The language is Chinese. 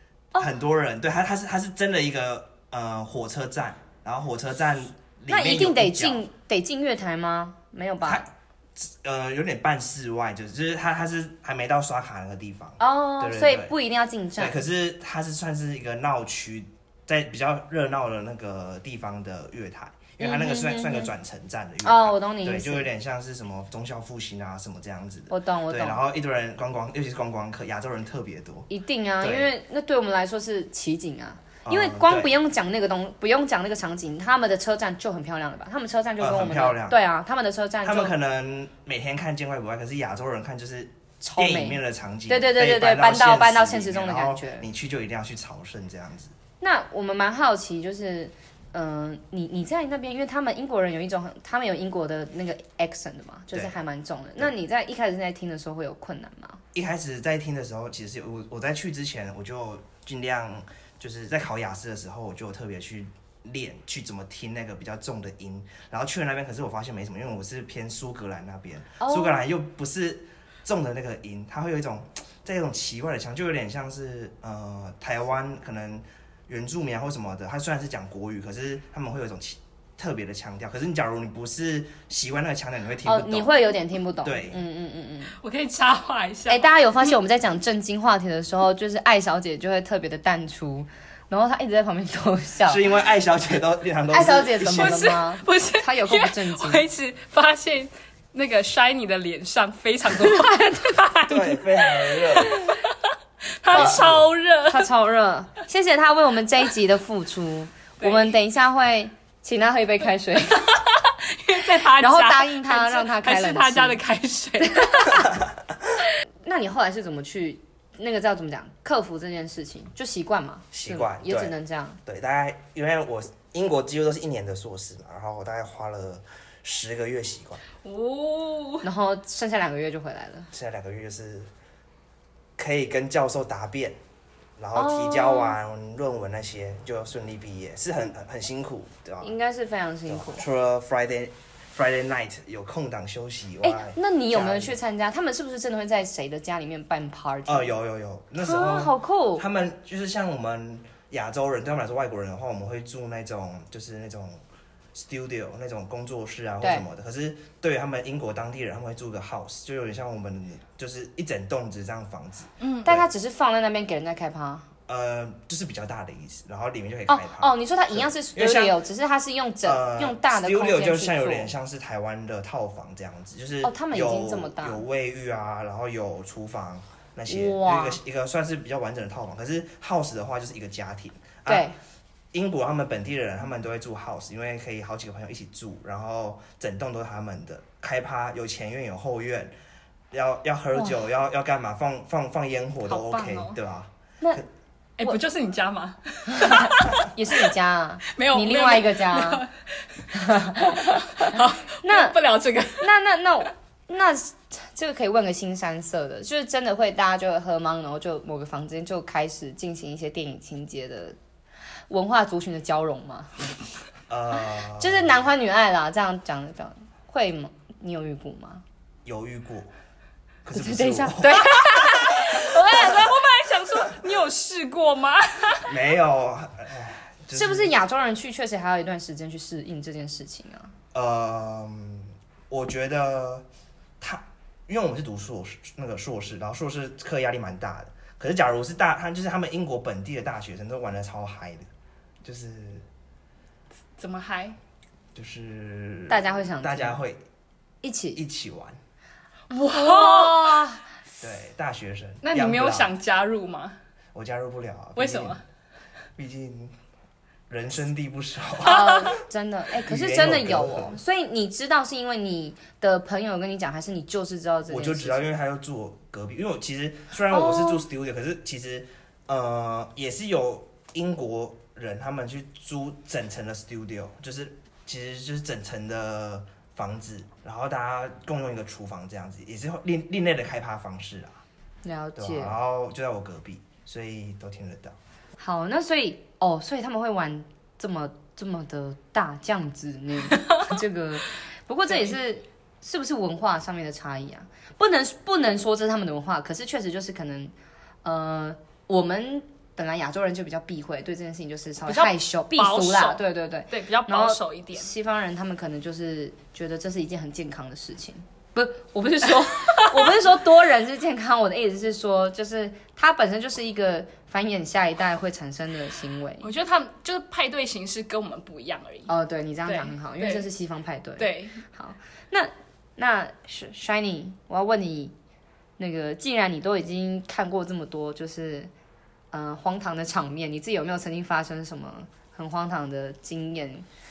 哦很多人、对它，它是它是真的一个呃火车站，然后火车站里那面一定有得角进得进月台吗？没有吧？呃，有点半室外，就是就是它它是还没到刷卡那个地方，哦对，对所以对不一定要进对，站可是它是算是一个闹区，在比较热闹的那个地方的月台，因为它那个嗯算、哼嗯哼算个转乘站的月台，哦，我懂你对，意就有思，点像是什么中校复兴啊什么这样子的，我懂我对，然懂，后一堆人观光，尤其是观光客，亚洲人特别多，一定啊，因对为那对我们来说是奇景啊。呃因为光对不用讲那个东，不用讲那个场景，他们的车站就很漂亮了吧？他们车站就呃跟我很们漂的亮对啊，他们的车站他们就可能每天看见外不外，可是亚洲人看就是超电影里美。面的场景，对对对对对被搬搬到搬到现现实中的里面感然后觉你去就一定要去朝圣这样子。那我们蛮好奇，就是，嗯、你你在那边，因为他们英国人有一种很，他们有英国的那个 accent 的嘛，就是对还蛮重的。那你在一开始在听的时候会有困难吗？一开始在听的时候，其实我我在去之前，我就尽量就是在考雅思的时候，我就特别去练去怎么听那个比较重的音。然后去了那边，可是我发现没什么，因为我是偏苏格兰那边，哦苏、格兰又不是重的那个音，它会有一种在一种奇怪的腔，就有点像是呃台湾可能原住民啊或什么的，他虽然是讲国语，可是他们会有一种奇特别的腔调。可是你假如你不是习惯那个腔调，你会听不哦，懂。你会有点听不懂。对嗯嗯嗯嗯。我可以插话一下哎、。大家有发现我们在讲正经话题的时候，就是艾小姐就会特别的淡出，然后她一直在旁边偷笑。是因为艾小姐都经常都是艾小姐怎么不了是吗？不是，她有够不正经我。一直发现那个 Shiny 的脸上非常多汗，对，非常的热。 他超热。他超热，谢谢他为我们这一集的付 出。对我们等一下会请他喝一杯开水。在他家，然后答应他还是让他开还冷气是他家的开水。那你后来是怎么去那个叫怎么讲克服这件事情？就习惯嘛，习惯是吗也只对能这样。对，大概因为我英国几乎都是一年的硕士嘛，然后我大概花了十个月习惯，哦，然后剩下两个月就回来了。剩下两个月就是可以跟教授答辩，然后提交完论文那些就顺利毕业，是很很很辛苦，对吧？应该是非常嗯辛苦对吧。除了 Friday Friday night 有空档休息以哎、外，那你有没家有里去参加？他们是不是真的会在谁的家里面办 party？哦、有有有，那时啊，候好酷！他们就是像我们亚洲人，对他们来说外国人的话，我们会住那种就是那种 studio 那种工作室啊或对什么的。可是对于他们英国当地人，他们会住个 house，就有点像我们就是一整栋只这样房子，但他只是放在那边给人家开趴。呃，就是比较大的意思，然后里面就可以哦开趴。哦，你说它一样是因为像 studio，只是它是用整、呃，用大的空 studio 间就去像有做。点像是台湾的套房这样子，就是哦他们已有经这么大有卫浴啊，然后有厨房那些，有哇一个一个算是比较完整的套房。可是 house 的话就是一个家庭，啊对，英国他们本地的人，他们都会住 house，因为可以好几个朋友一起住，然后整栋都是他们的，开趴有前院有后院，要要喝酒 要要干嘛，放放放烟火都好棒 OK，、哦对吧？哎、不就是你家吗？也是你家 啊，没有，你没另有外一个家、 啊。那不聊这个。 那那那那这个可以问个新山色的，就是真的会大家就会喝懵，然后就某个房间就开始进行一些电影情节的文化族群的交融吗？呃，就是男欢女爱啦，这样讲讲会吗？你有遇过吗？犹豫过，可是不是等一下，我对，我本来想说，你有试过吗？没有，哎就是不是亚洲人去确实还有一段时间去适应这件事情嗯啊？呃，我觉得他，因为我们是读硕士那个硕士，然后硕士课压力蛮大的。可是假如是大，他就是他们英国本地的大学生都玩的超嗨的，就是怎么嗨？就是大家会想大家会一起 一起玩，哇，对，大学生。哦那你养不没有了？想加入吗？我加入不了、啊，为毕竟什么？毕竟人生地不熟。哦，真的，哎、可语是言真的有有隔哦，所以你知道是因为你的朋友跟你讲，还是你就是知道这件我事情？就知道，因为他就住我隔壁。因为我其实虽然我是住 studio，、可是其实呃也是有英国人他们去租整层的 studio，就是其实就是整层的房子，然后大家共用一个厨房这样子，也是另另类的开趴方式啊，了对解吧、。然后就在我隔壁，所以都听得到。好，那所以哦，所以他们会玩这么这么的大这样子呢？ 这个，不过这也是是不是文化上面的差异啊？不能不能说这是他们的文化，可是确实就是可能，呃，我们本来亚洲人就比较避讳对这件事情，就是稍微比较害羞避保俗啦，守对对对。对，比较保守一点。西方人他们可能就是觉得这是一件很健康的事情。不，我不是说， 我不是说多人是健康，我的意思是说，就是它本身就是一个繁衍下一代会产生的行为。我觉得他们就是派对形式跟我们不一样而已。哦，对你这样对讲很好，因为对这是西方派对。，对，好，那那 Sh- Shiny，我要问你，那个既然你都已经看过这么多，就是呃荒唐的场面，你自己有没有曾经发生什么很荒唐的经验？